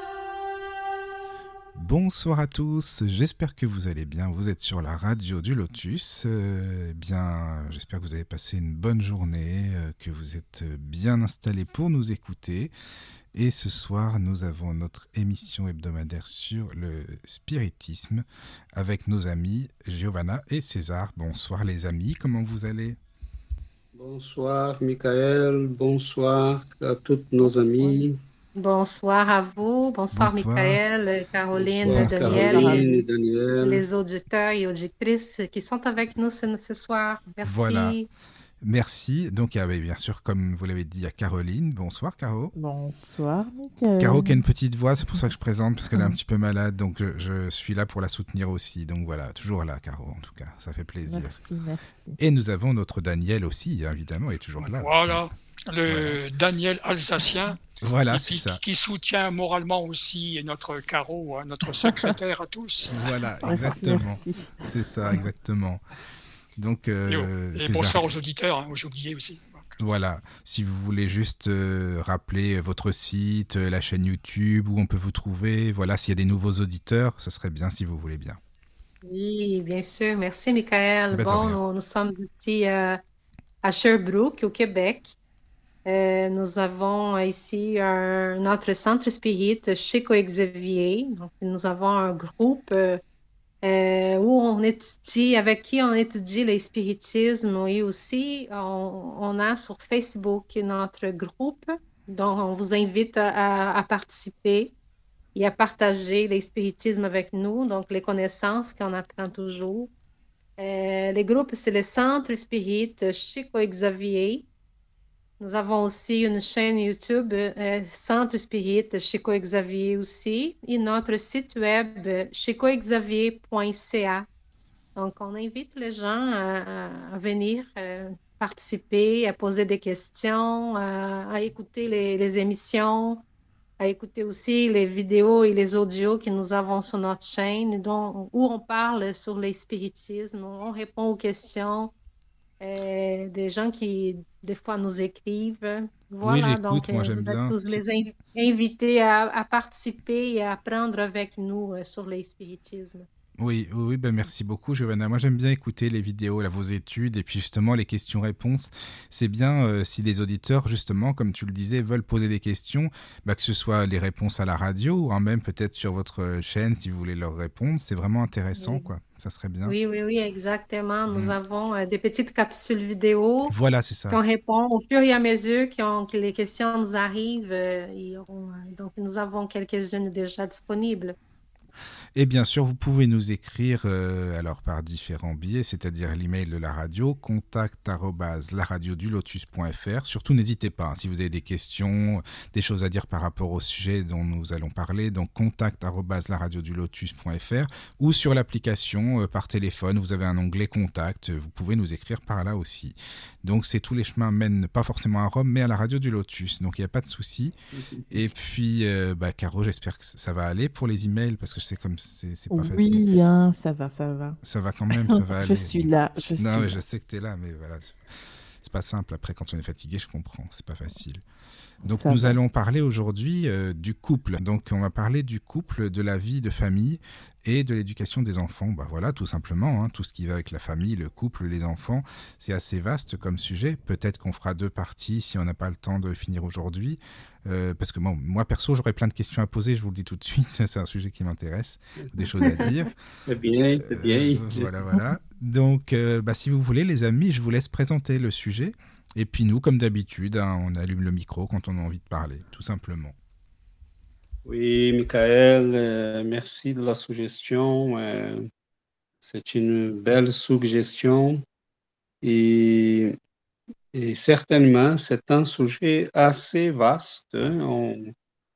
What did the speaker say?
Bonsoir à tous, j'espère que vous allez bien. Vous êtes sur la radio du Lotus. Euh, bien, j'espère que vous avez passé une bonne journée, euh, que vous êtes bien installés pour nous écouter. Et ce soir, nous avons notre émission hebdomadaire sur le spiritisme avec nos amis Giovanna et César. Bonsoir les amis, comment vous allez? Bonsoir Michael, bonsoir à tous nos amis. Bonsoir à vous, bonsoir, Bonsoir. Michael, Caroline, Bonsoir, Daniel, Caroline et Daniel. les auditeurs et auditrices qui sont avec nous ce, ce soir. Merci. Voilà. Merci. Donc, il y avait bien sûr, comme vous l'avez dit, il y a Caroline. Bonsoir Caro. Bonsoir, Michael. Caro qui a une petite voix, c'est pour ça que je présente, parce qu'elle est un petit peu malade, donc je, je suis là pour la soutenir aussi. Donc voilà, toujours là, Caro, en tout cas, ça fait plaisir. Merci, merci. Et nous avons notre Daniel aussi, évidemment, il est toujours là. Voilà, le Daniel alsacien Voilà, c'est qui, ça. qui soutient moralement aussi notre Caro, hein, notre secrétaire à tous. Voilà, exactement. C'est ça, exactement. Donc, Et, euh, et bonsoir aux auditeurs, hein, j'ai oublié aussi. Voilà, si vous voulez juste euh, rappeler votre site, euh, la chaîne YouTube, où on peut vous trouver, voilà, s'il y a des nouveaux auditeurs, ce serait bien si vous voulez bien. Oui, bien sûr. Merci, Michael. Ben, bon, nous, nous sommes ici euh, à Sherbrooke, au Québec. Euh, nous avons ici un, notre centre spirit chez Coexavier. Donc, nous avons un groupe euh, où on étudie, avec qui on étudie les spiritismes et aussi on, a sur Facebook notre groupe. Donc, on vous invite à, participer et à partager les spiritismes avec nous, donc les connaissances qu'on apprend toujours. Euh, les groupes, c'est le Centre Spirit chez Xavier. Nous avons aussi une chaîne YouTube, euh, Centre Spirit chez Xavier aussi, et notre site web checoexavier.ca. Donc, on invite les gens à, venir euh, participer, à poser des questions, à, écouter les, les émissions, à écouter aussi les vidéos et les audios que nous avons sur notre chaîne, dont, où on parle sur les spiritismes, on répond aux questions euh, des gens qui, des fois, nous écrivent. Voilà, j'écoute, donc moi, euh, vous êtes tous les inv- invités à, à participer et à apprendre avec nous euh, sur les spiritismes. Oui, oui, oui, ben merci beaucoup, Giovanna. Moi, j'aime bien écouter les vidéos, là, vos études, et puis justement les questions-réponses. C'est bien euh, si les auditeurs, justement, comme tu le disais, veulent poser des questions, bah, que ce soit les réponses à la radio, ou hein, même peut-être sur votre chaîne, si vous voulez leur répondre. C'est vraiment intéressant, Oui. quoi. Ça serait bien. Oui, oui, oui, exactement. Nous Mm. avons euh, des petites capsules vidéo Voilà, c'est ça. qu'on répond au fur et à mesure qu'on- que les questions nous arrivent. euh, et on- donc, nous avons quelques-unes déjà disponibles. Et bien sûr, vous pouvez nous écrire euh, alors par différents biais, c'est-à-dire l'email de la radio, contact. Surtout, n'hésitez pas, hein, si vous avez des questions, des choses à dire par rapport au sujet dont nous allons parler, donc contact ou sur l'application euh, par téléphone, vous avez un onglet contact, vous pouvez nous écrire par là aussi. Donc, c'est tous les chemins mènent pas forcément à Rome, mais à la radio du Lotus, donc il n'y a pas de souci. Et puis, euh, bah, Caro, j'espère que ça va aller pour les emails, parce que sais comme c'est c'est pas facile. Oui, hein, ça va, ça va. Ça va quand même, ça va aller. Je suis là, je suis Non, mais là. je sais que tu es là, mais voilà. c'est- C'est pas simple. Après, quand on est fatigué, je comprends. C'est pas facile. Donc, Ça nous va. allons parler aujourd'hui euh, du couple. Donc, on va parler du couple, de la vie de famille et de l'éducation des enfants. Bah voilà, tout simplement. hein, tout ce qui va avec la famille, le couple, les enfants. C'est assez vaste comme sujet. Peut-être qu'on fera deux parties si on n'a pas le temps de finir aujourd'hui. Euh, parce que bon, moi, perso, j'aurais plein de questions à poser. Je vous le dis tout de suite. C'est un sujet qui m'intéresse. Des choses à dire. Bien, bien. Euh, voilà, voilà. Donc, euh, bah, si vous voulez, les amis, je vous laisse présenter le sujet. Et puis nous, comme d'habitude, hein, on allume le micro quand on a envie de parler, tout simplement. Oui, Michael, euh, merci de la suggestion. euh, c'est une belle suggestion et, certainement c'est un sujet assez vaste. hein. On,